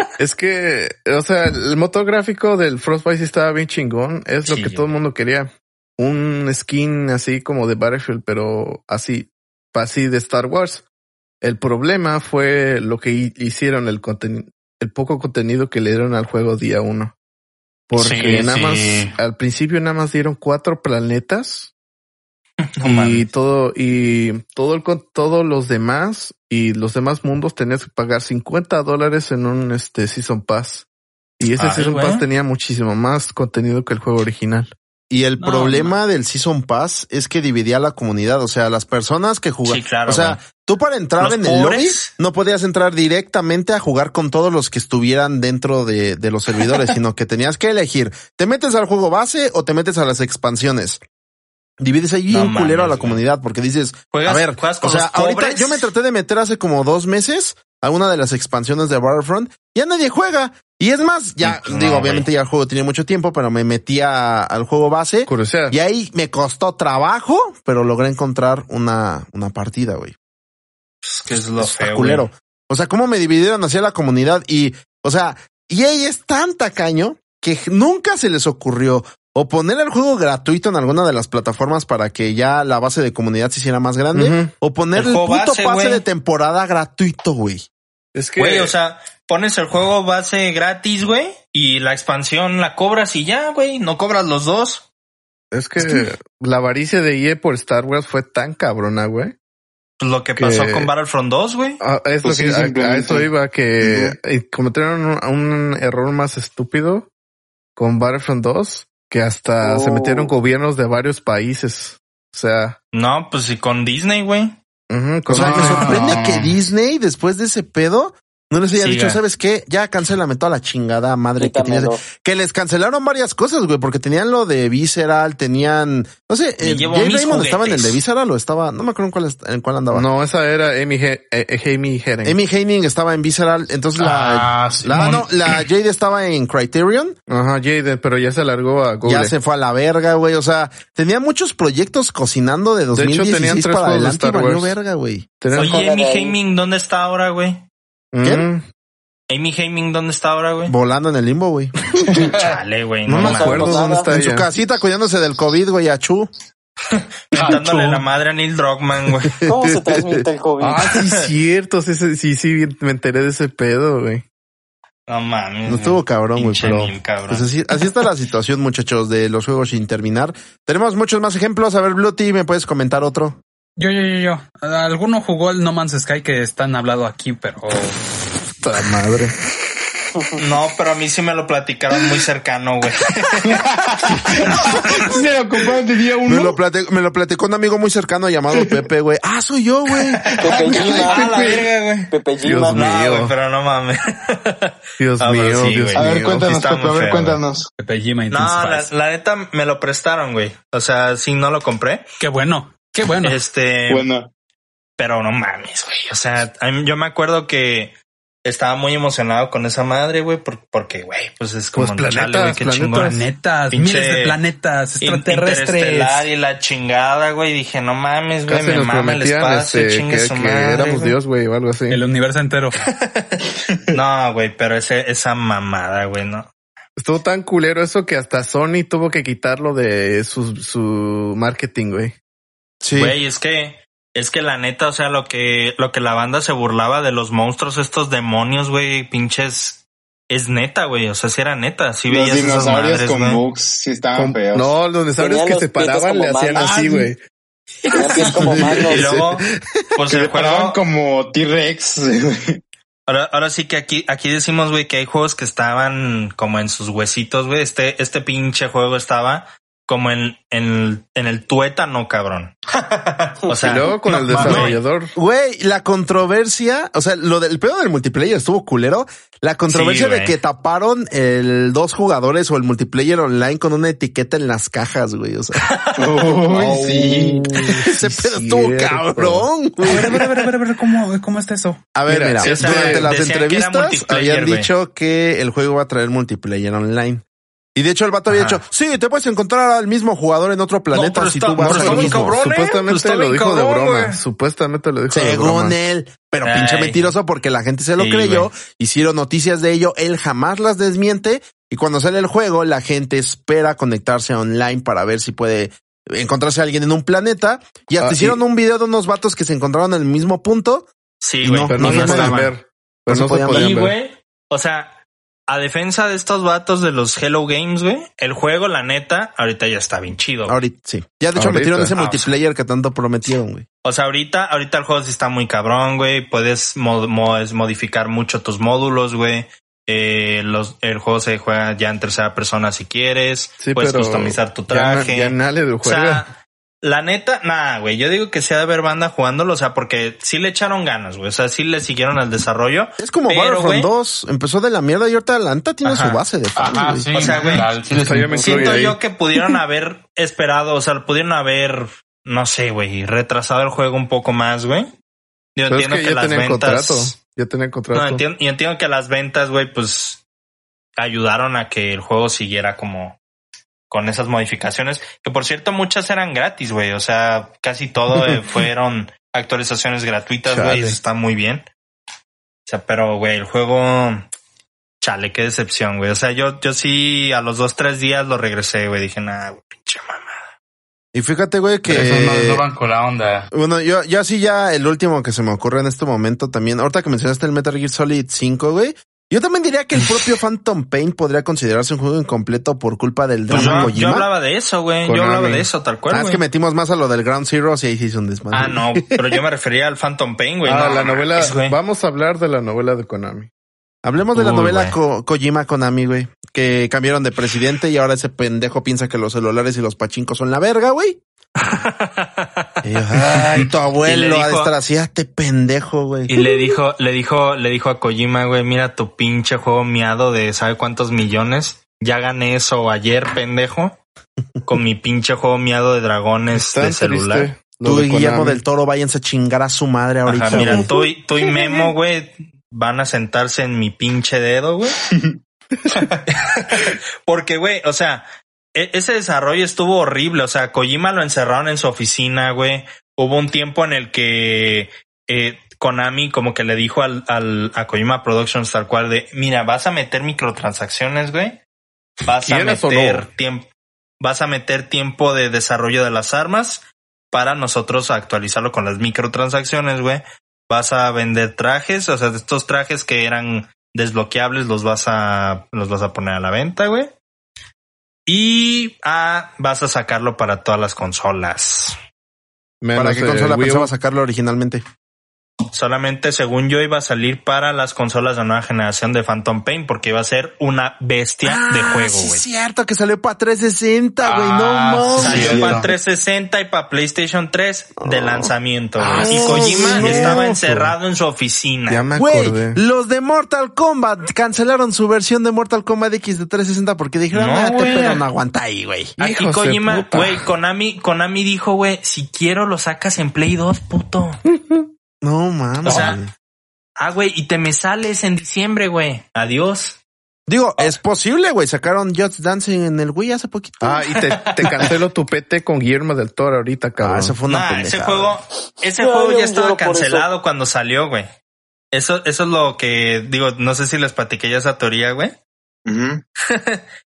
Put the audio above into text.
es que, o sea, el motor gráfico del Frostbite sí estaba bien chingón, es lo Sí. que todo el mundo quería. Un skin así como de Battlefield, pero así, así de Star Wars. El problema fue lo que hi- hicieron, el conten- el poco contenido que le dieron al juego día uno. Porque Sí, nada sí. más, al principio nada más dieron cuatro planetas No y "Mm, mames. todo y todo el con- todos los demás y los demás mundos tenías que pagar 50 dólares en un este season pass y ese Ay, season Ah, güey. pass tenía muchísimo más contenido que el juego original Y el No, problema del Season Pass es que dividía a la comunidad, o sea, las personas que jugaban. Sí, claro, o sea, güey. tú para entrar Los en el lobby pobres. no podías entrar directamente a jugar con todos los que estuvieran dentro de, de los servidores, sino que tenías que elegir, ¿te metes al juego base o te metes a las expansiones? Divides ahí No un culero a la mames, güey. comunidad porque dices, Juegas- a ver, juegas con o sea, los ahorita pobres. yo me traté de meter hace como dos meses a una de las expansiones de Battlefront, ya nadie juega. Y es más, ya, No, digo, güey. obviamente ya el juego tiene mucho tiempo, pero me metí a- al juego base curiosidad y ahí me costó trabajo, pero logré encontrar una, una partida, güey. Pues, que es lo Está feo, culero. güey. O sea, cómo me dividieron hacia la comunidad y, o sea, EA es tan tacaño que nunca se les ocurrió o poner el juego gratuito en alguna de las plataformas para que ya la base de comunidad se hiciera más grande Ujú. o poner El el, juego puto base, pase güey. de temporada gratuito, güey. es que Güey, o sea, pones el juego base gratis, güey, y la expansión la cobras y ya, güey, no cobras los dos. es que la avaricia de EA por Star Wars fue tan cabrona güey Pues lo que Que- pasó con Battlefront 2, güey. Ah, es Pues lo sí, que, a- a, simplemente. eso iba que eh, cometieron un, un error más estúpido con Battlefront 2 que hasta se Oh. metieron gobiernos de varios países o sea No, pues y con Disney, güey. Ujú, O sea, con- me No. sorprende que Disney, después de ese pedo, no les haya Siga. dicho, ¿sabes qué? Ya cancélame toda la chingada madre que tienes. Quítamelo. Que les cancelaron varias cosas, güey, porque tenían lo de Visceral, tenían, no sé, Me eh, llevo Jay mis Raymond estaba en el de juguetes. Visceral o estaba, no me acuerdo en cuál, est- en cuál andaba. No, esa era Amy, He- eh, eh, Amy Hering. Amy Heining estaba en Visceral, entonces la, Ah, sí, la, ah, mon- no, la Jade estaba en Criterion, Ajá, Jaden, pero ya se largó a Google. Este, ya se fue a la verga, güey, o sea, tenía muchos proyectos cocinando de hecho, 2016 tenían tres para juegos de adelante y Star valió Wars. verga, güey. Tenemos- Oye, Joder, Amy ahí. Haming, ¿dónde está ahora, güey? Mm, Amy Haming, ¿dónde está ahora, güey? Volando en el limbo, güey. Chale, güey. no No, me mames. acuerdo nada. dónde está En su ella. casita cuidándose del COVID, güey, a Chu. Dándole Pancho. la madre a Neil Druckmann, güey. ¿Cómo se transmite el COVID? Ah, sí, es cierto. Sí, sí, sí, sí, me enteré de ese pedo, güey. No mames. No estuvo cabrón, güey, Pinche pero. Neil, cabrón. Pues así, así está la situación, muchachos, de los juegos sin terminar. Tenemos muchos más ejemplos. A ver, Bluti, ¿me puedes comentar otro? Yo, yo, yo, yo. Alguno jugó el No Man's Sky que están hablado aquí, pero Puta madre. No, pero a mí sí me lo platicaron muy cercano, güey. Se lo compraron de día Me lo, uno. platicó, me lo platicó un amigo muy cercano llamado Pepe, güey. Ah, soy yo, güey. Pepe Ah, la Gima. verga, güey. Pepe Dios Gima. mío. No, güey, pero no mames. Dios Ah, pero mío, sí, Dios güey. A ver, mío. sí cuéntanos, está Pepe, a muy ver, feo, cuéntanos. Pepe Gima y No, Team la, Spice. la neta me lo prestaron, güey. O sea, sí, no lo compré. Qué bueno, qué bueno. Este, Bueno, pero no mames, güey. O sea, a mí- yo me acuerdo que estaba muy emocionado con esa madre, güey, por- porque, güey, pues es como Pues no, chale, planetas, güey, qué planetas. chingón. planetas, Pinche miles de planetas In- extraterrestres. Interestelar y la chingada, güey. Dije, no mames, güey, Casi me nos mama el prometían espacio, este, chingue que, su que madre, éramos güey. Dios, güey, o algo así. El universo entero. No, güey, pero ese, esa mamada, güey, no. Estuvo tan culero eso que hasta Sony tuvo que quitarlo de su, su marketing, güey. Sí. Güey, es que, es que la neta, o sea, lo que, lo que la banda se burlaba de los monstruos, estos demonios, güey, pinches, es neta, güey. O sea, si era neta, si los veías esas dinosaurios madres, con güey. bugs sí estaban Con- feos. no, los dinosaurios Tenían que los se pies paraban como le hacían manos. así, güey. Tenía pies como manos. Y luego, pues que el se paraban juego, como T-Rex. ahora, ahora sí que aquí, aquí decimos, güey, que hay juegos que estaban como en sus huesitos, güey. Este, este pinche juego estaba como en, en, en el tuétano, cabrón. o sea, y luego con no el mames. desarrollador. Güey, la controversia, o sea, lo del pedo del multiplayer estuvo culero. La controversia Sí, de güey. que taparon el dos jugadores o el multiplayer online con una etiqueta en las cajas, güey. O sea, Uy, sí. ese sí, pedo estuvo cierto. cabrón, A güey. ver, a ver, a ver, a ver, a ver, ¿cómo, cómo está eso? A ver, mira, Mira, o sea, durante las decían que era entrevistas multiplayer, habían güey. dicho que el juego va a traer multiplayer online. Y de hecho el vato había Ajá. dicho, sí, te puedes encontrar al mismo jugador en otro planeta pero si está- tú vas pero al está muy mismo". cabrón, ¿eh? Pues Supuestamente está lo bien dijo de cabrón, broma. güey. Supuestamente lo dijo de Según broma. él, pero pinche Ay. mentiroso porque la gente se lo Sí, creyó, güey. hicieron noticias de ello, él jamás las desmiente y cuando sale el juego la gente espera conectarse online para ver si puede encontrarse a alguien en un planeta y hasta Ah, hicieron y- un video de unos vatos que se encontraron en el mismo punto. Sí, Y güey. no, Pero no, y se no podían estaban. ver. Pero se no se podían podían Y, ver. güey, o sea, a defensa de estos vatos de los Hello Games, güey, el juego, la neta, ahorita ya está bien chido. güey. Ahorita sí. Ya de hecho Ahorita. metieron ese Oh. Ah, o sea. multiplayer que tanto prometieron, güey. O sea, ahorita, ahorita el juego sí está muy cabrón, güey. Puedes mo- mo- es modificar mucho tus módulos, güey. Eh, los, el juego se juega ya en tercera persona si quieres. Sí, Puedes pero customizar tu ya na- traje. Ya, nadie lo O sea, juega. la neta, nada, güey. Yo digo que sea de haber banda jugándolo, o sea, porque sí le echaron ganas, güey. O sea, sí le siguieron al desarrollo. Es como Pero, Battlefront güey. 2, empezó de la mierda y ahorita la neta tiene Ajá. su base de fans, Ajá, güey. sí. O sea, güey, tal, sí, hasta sí. yo me incluyo Siento ahí. yo que pudieron haber esperado, o sea, pudieron haber, no sé, güey, retrasado el juego un poco más, güey. Yo Pero es entiendo que que, ya las tenían contrato. ventas. Ya tenían No, contrato. entiendo, y entiendo que las ventas, güey, pues ayudaron a que el juego siguiera como con esas modificaciones, que por cierto muchas eran gratis, güey, o sea, casi todo eh, fueron actualizaciones gratuitas, Chale. güey, eso está muy bien. O sea, pero, güey, el juego, chale, qué decepción, güey, o sea, yo, yo sí a los dos, tres días lo regresé, güey, dije, nah, güey, pinche mamá. Y fíjate, güey, que... Pero Eso no, no van con la onda. Bueno, yo, yo así ya el último que se me ocurre en este momento también. Ahorita que mencionaste el Metal Gear Solid 5, güey. Yo también diría que el propio Phantom Pain podría considerarse un juego incompleto por culpa del Pues drama yo, yo Kojima. hablaba de eso, güey, yo Konami. hablaba de eso, tal cual, Ah, es güey. que metimos más a lo del Ground Zero y ahí se hizo un desmadre. Ah, no, pero yo me refería al Phantom Pain, güey. ah, no la mames, novela. güey. vamos a hablar de la novela de Konami. Hablemos de la Uy, novela güey. Ko- Kojima Konami, güey. Que cambiaron de presidente y ahora ese pendejo piensa que los celulares y los pachincos son la verga, güey. Y yo, Ay, tu abuelo ha de dijo- estar así, "Ah, este pendejo, güey. Y le dijo, le dijo, le dijo a Kojima, güey, mira tu pinche juego miado de sabe cuántos millones. Ya gané eso ayer, pendejo. Con mi pinche juego miado de dragones Tan de celular. triste lo Tú de y Guillermo Konami. del Toro váyanse a chingar a su madre ahorita. Ajá, mira, güey. tú y, tú y Memo, güey, van a sentarse en mi pinche dedo, güey. Porque, güey, o sea, e- ese desarrollo estuvo horrible. O sea, Kojima lo encerraron en su oficina, güey. Hubo un tiempo en el que eh, Konami como que le dijo al, al- a Kojima Productions tal cual de, mira, vas a meter microtransacciones, güey. Vas a ¿Quieres o meter no? tiempo. vas a meter tiempo de desarrollo de las armas para nosotros actualizarlo con las microtransacciones, güey. Vas a vender trajes, o sea, estos trajes que eran desbloqueables los vas a los vas a poner a la venta, güey. Y ah, vas a sacarlo para todas las consolas. Menos ¿Para qué el consola Wii U. pensaba sacarlo originalmente? Solamente, según yo, iba a salir para las consolas de nueva generación de Phantom Pain porque iba a ser una bestia de Ah, juego, sí güey. es cierto que salió para 360, güey. Ah, no sí, mames. Salió cierto. para 360 y para PlayStation 3 de lanzamiento. güey. Ah, y sí, Kojima cierto. estaba encerrado en su oficina. Ya me acordé. Güey, los de Mortal Kombat cancelaron su versión de Mortal Kombat X de 360 porque dijeron, No, ah, este güey. pedo no aguanta ahí, güey. Aquí Hijos de Kojima, puta. güey, Konami, Konami dijo, güey, si quiero lo sacas en Play 2, puto. No mames. O sea, ah, güey, y te me sales en diciembre, güey. Adiós. Digo, es posible, güey. Sacaron Just Dancing en el Wii hace poquito. Ah, y te, te cancelo tu PT con Guillermo del Toro ahorita, Ah, cabrón. eso fue una Nah, ese pendejada. juego, ese Yo juego ya lloro estaba por eso. cancelado cuando salió, güey. Eso, eso es lo que digo, no sé si les platiqué ya esa teoría, güey. Ujú.